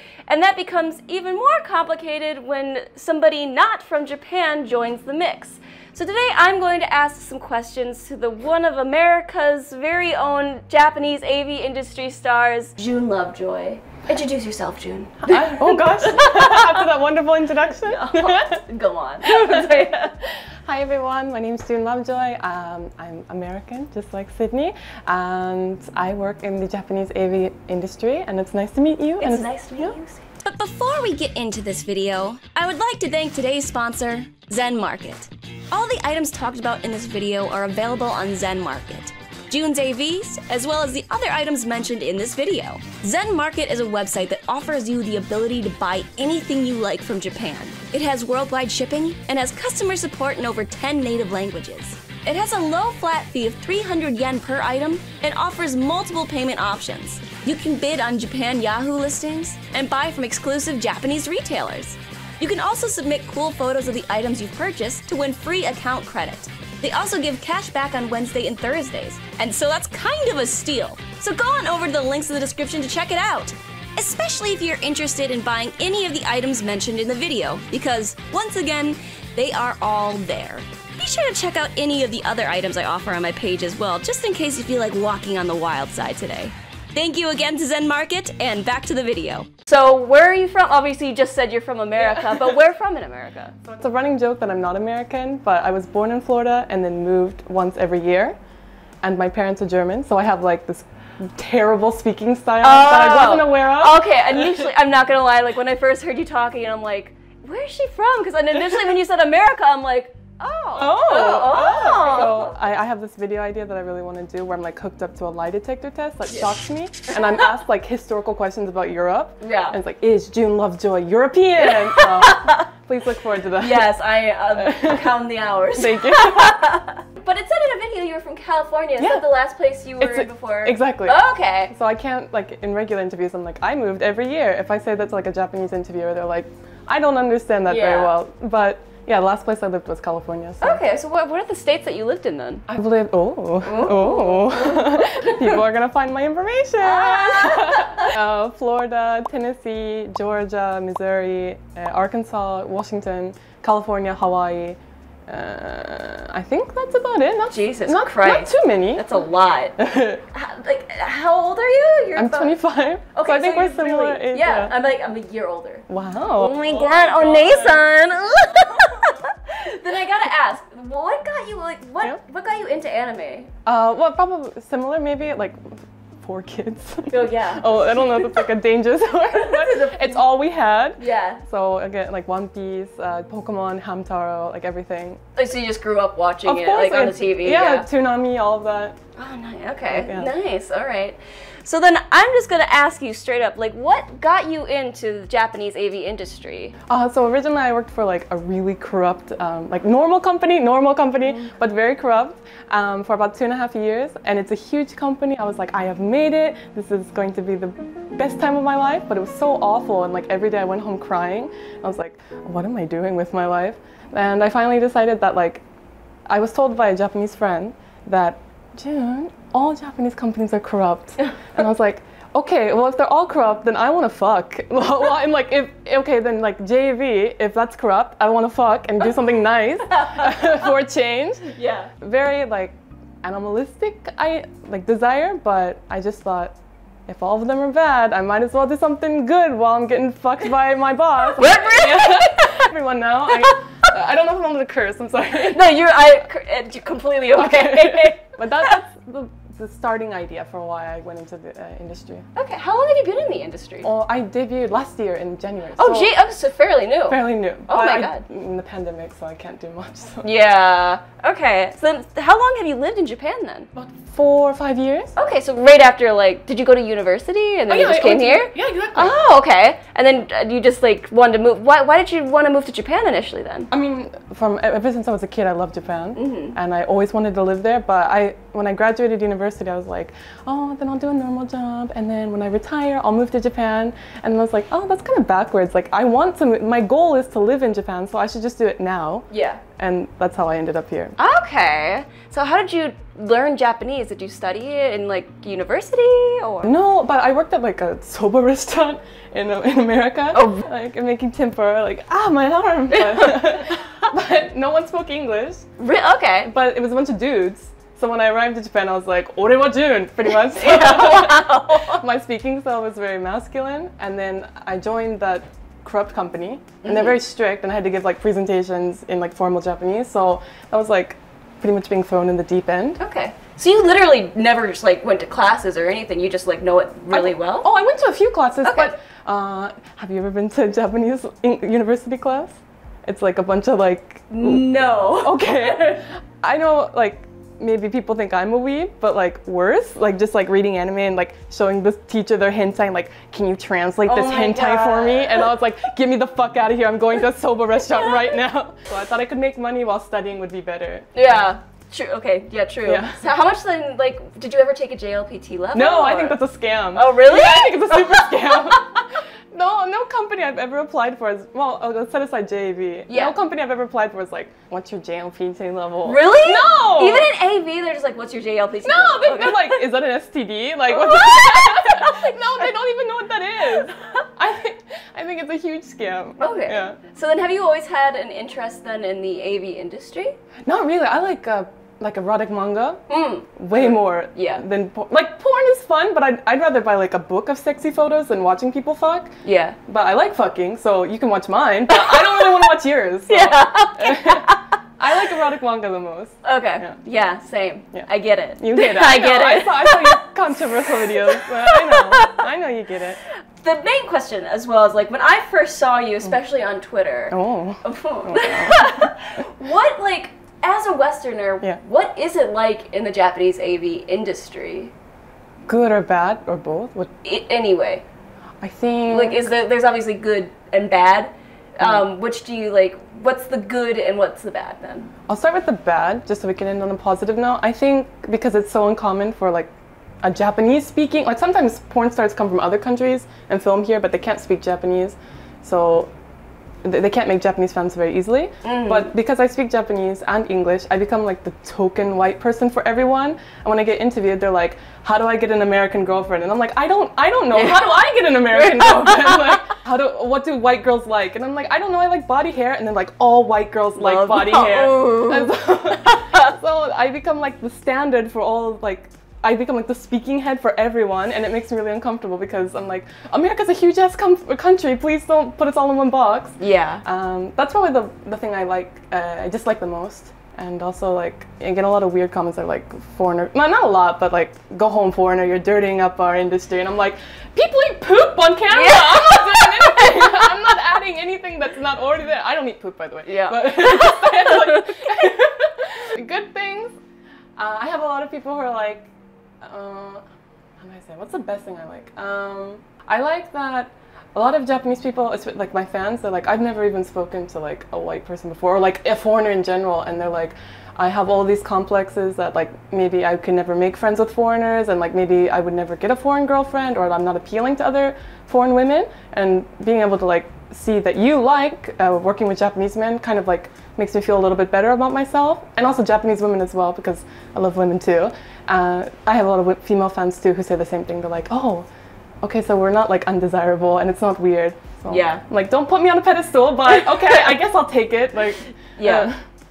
And that becomes even more complicated when somebody not from Japan joins the mix. So today I'm going to ask some questions to the one of America's very own Japanese AV industry stars, June Lovejoy. Introduce yourself, June. Hi. Oh gosh, after that wonderful introduction. Go on. Hi everyone, my name is June Lovejoy. Um, I'm American, just like Sydney, and I work in the Japanese AV industry, and it's nice to meet you. It's nice to meet you. But before we get into this video, I would like to thank today's sponsor, Zen Market. All the items talked about in this video are available on Zen Market. June's AVs, as well as the other items mentioned in this video. Zen Market is a website that offers you the ability to buy anything you like from Japan. It has worldwide shipping and has customer support in over 10 native languages. It has a low flat fee of 300 yen per item and offers multiple payment options. You can bid on Japan Yahoo listings and buy from exclusive Japanese retailers. You can also submit cool photos of the items you've purchased to win free account credit. They also give cash back on Wednesday and Thursdays, and so that's kind of a steal. So go on over to the links in the description to check it out. Especially if you're interested in buying any of the items mentioned in the video, because once again, they are all there. Be sure to check out any of the other items I offer on my page as well, just in case you feel like walking on the wild side today. Thank you again to Zen Market, and back to the video. So, where are you from? Obviously, you just said you're from America, yeah. but where from in America? So it's a running joke that I'm not American, but I was born in Florida and then moved once every year. And my parents are German, so I have like this terrible speaking style oh. that I oh. wasn't aware of. Okay, initially, I'm not gonna lie, like when I first heard you talking, I'm like, where is she from? Because initially, when you said America, I'm like, Oh. Oh. oh. oh. So I, I, have this video idea that I really want to do where I'm like hooked up to a lie detector test that yeah. shocks me. And I'm asked like historical questions about Europe. Yeah. And it's like, is June Lovejoy European? so, please look forward to that. Yes, I um, count the hours. Thank you. but it said in a video you were from California. Is yeah. that the last place you were before? Exactly. Oh, okay. So I can't like in regular interviews I'm like, I moved every year. If I say that to like a Japanese interviewer, they're like, I don't understand that yeah. very well. But yeah, the last place I lived was California. So. Okay, so what, what are the states that you lived in then? I've lived, oh, oh. People are going to find my information. uh, Florida, Tennessee, Georgia, Missouri, uh, Arkansas, Washington, California, Hawaii, uh, I think that's about it. Not, Jesus not, Christ. Not too many. That's a lot. how, like, how old are you? You're I'm about... 25. Okay, so I think so we're similar really, age. Yeah, yeah, I'm like, I'm a year older. Wow. Oh my god, oh, Nathan. then I gotta ask, what got you like what yeah. what got you into anime? Uh, well, probably similar, maybe like 4Kids. Oh yeah. oh, I don't know if it's like a dangerous word, but it's all we had. Yeah. So again, like One Piece, uh, Pokemon, Hamtaro, like everything. Like, so you just grew up watching of it, course, like on the TV. Yeah, yeah, Toonami, all of that. Oh, nice. Okay, yeah. nice. All right. So then I'm just gonna ask you straight up, like, what got you into the Japanese AV industry? Uh, so originally I worked for like a really corrupt, um, like normal company, normal company, mm. but very corrupt um, for about two and a half years. And it's a huge company. I was like, I have made it. This is going to be the best time of my life. But it was so awful. And like every day I went home crying. I was like, what am I doing with my life? And I finally decided that like, I was told by a Japanese friend that June, all Japanese companies are corrupt. and I was like, okay, well, if they're all corrupt, then I want to fuck. well, I'm like, if, okay, then like JV, if that's corrupt, I want to fuck and do something nice for a change. Yeah. Very like animalistic, I like desire, but I just thought, if all of them are bad, I might as well do something good while I'm getting fucked by my boss. Everyone now. I, I don't know if I'm to curse. I'm sorry. No, you're I completely okay. okay. But that, that's the the starting idea for why I went into the uh, industry. Okay, how long have you been in the industry? Oh, I debuted last year in January. Oh, so gee, oh, so fairly new. Fairly new. Oh my I, god. In the pandemic, so I can't do much. So. Yeah. Okay. So then, how long have you lived in Japan then? About four or five years. Okay, so right after like, did you go to university and then oh, you yeah, just I came here? yeah, exactly. Oh, okay. And then uh, you just like wanted to move. Why, why did you want to move to Japan initially then? I mean, from ever since I was a kid, I loved Japan, mm -hmm. and I always wanted to live there. But I when I graduated university, I was like, oh, then I'll do a normal job, and then when I retire, I'll move to Japan. And I was like, oh, that's kind of backwards. Like, I want to. My goal is to live in Japan, so I should just do it now. Yeah. And that's how I ended up here. Okay. So how did you learn Japanese? Did you study it in like university or? No, but I worked at like a soba restaurant in, in America. Oh. Like making tempura, like ah my arm. But, but no one spoke English. Re- okay. But it was a bunch of dudes. So when I arrived in Japan, I was like, "Ore wa Jun," pretty much. wow. My speaking style was very masculine, and then I joined that corrupt company, and Mm-hmm. they're very strict, and I had to give like presentations in like formal Japanese. So I was like pretty much being thrown in the deep end. Okay. So you literally never just like went to classes or anything. You just like know it really well. Oh, I went to a few classes, Okay. but uh, have you ever been to a Japanese in- university class? It's like a bunch of like. No. Okay. I know, like, maybe people think I'm a weeb, but like worse, like just like reading anime and like showing the teacher their hentai, like, can you translate Oh this hentai for me? And I was like, get me the fuck out of here! I'm going to a soba restaurant right now. So I thought I could make money while studying would be better. Yeah. True. Okay. Yeah. True. Yeah. So how much then? Like, did you ever take a JLPT level? No, I think that's a scam. Oh really? Yeah, I think it's a super scam. No, no company I've ever applied for is well. I'll set aside JAV. Yeah. No company I've ever applied for is like, what's your JLPT level? Really? No. Even in AV, they're just like, "What's your JLPT?" No, level?" they, Okay. they're like, is that an STD? Like, what's What? no, they don't even know what that is. I think, I think it's a huge scam. Okay. Yeah. So then, have you always had an interest then in the AV industry? Not really. I like uh, like erotic manga Mm. way more Yeah. than por- like porn is fun, but I'd, I'd rather buy like a book of sexy photos than watching people fuck. Yeah. But I like fucking, so you can watch mine. But I don't really want to watch yours. so- I like erotic manga the most. Okay. Yeah. Yeah. Same. Yeah. I get it. You get it. I know, get I it. saw, I saw your controversial videos. But I know. I know you get it. the main question, as well as like when I first saw you, especially on Twitter. Oh. what like as a Westerner? Yeah. What is it like in the Japanese AV industry? Good or bad or both? What I- anyway, I think. like is there? There's obviously good and bad. Um, which do you like? What's the good and what's the bad then? I'll start with the bad, just so we can end on a positive note. I think because it's so uncommon for like a Japanese speaking, like sometimes porn stars come from other countries and film here, but they can't speak Japanese, so they can't make Japanese fans very easily. Mm. But because I speak Japanese and English, I become like the token white person for everyone. And when I get interviewed, they're like, "How do I get an American girlfriend?" And I'm like, "I don't, I don't know. How do I get an American girlfriend? like, how do, what do white girls like?" And I'm like, "I don't know. I like body hair." And then like all white girls like body hair. And so, so I become like the standard for all like I become like the speaking head for everyone, and it makes me really uncomfortable because I'm like, America's a huge ass country. Please don't put us all in one box. Yeah. Um, that's probably the the thing I like. Uh, I dislike the most. And also, like, I get a lot of weird comments that are like, foreigner, no, not a lot, but like, go home, foreigner, you're dirtying up our industry. And I'm like, people eat poop on camera. Yeah. I'm not doing anything. I'm not adding anything that's not already there. I don't eat poop, by the way. Yeah. But like, good things. Uh, I have a lot of people who are like, uh, how do I say? What's the best thing I like? Um, I like that a lot of Japanese people, like my fans, they're like, I've never even spoken to like a white person before, or like a foreigner in general, and they're like, I have all these complexes that like maybe I can never make friends with foreigners, and like maybe I would never get a foreign girlfriend, or I'm not appealing to other foreign women, and being able to like see that you like uh, working with Japanese men kind of like makes me feel a little bit better about myself, and also Japanese women as well because I love women too. Uh, I have a lot of female fans too who say the same thing. They're like, oh, okay, so we're not like undesirable and it's not weird. So, Yeah. Like, don't put me on a pedestal, but okay, I guess I'll take it. Like, Yeah. uh,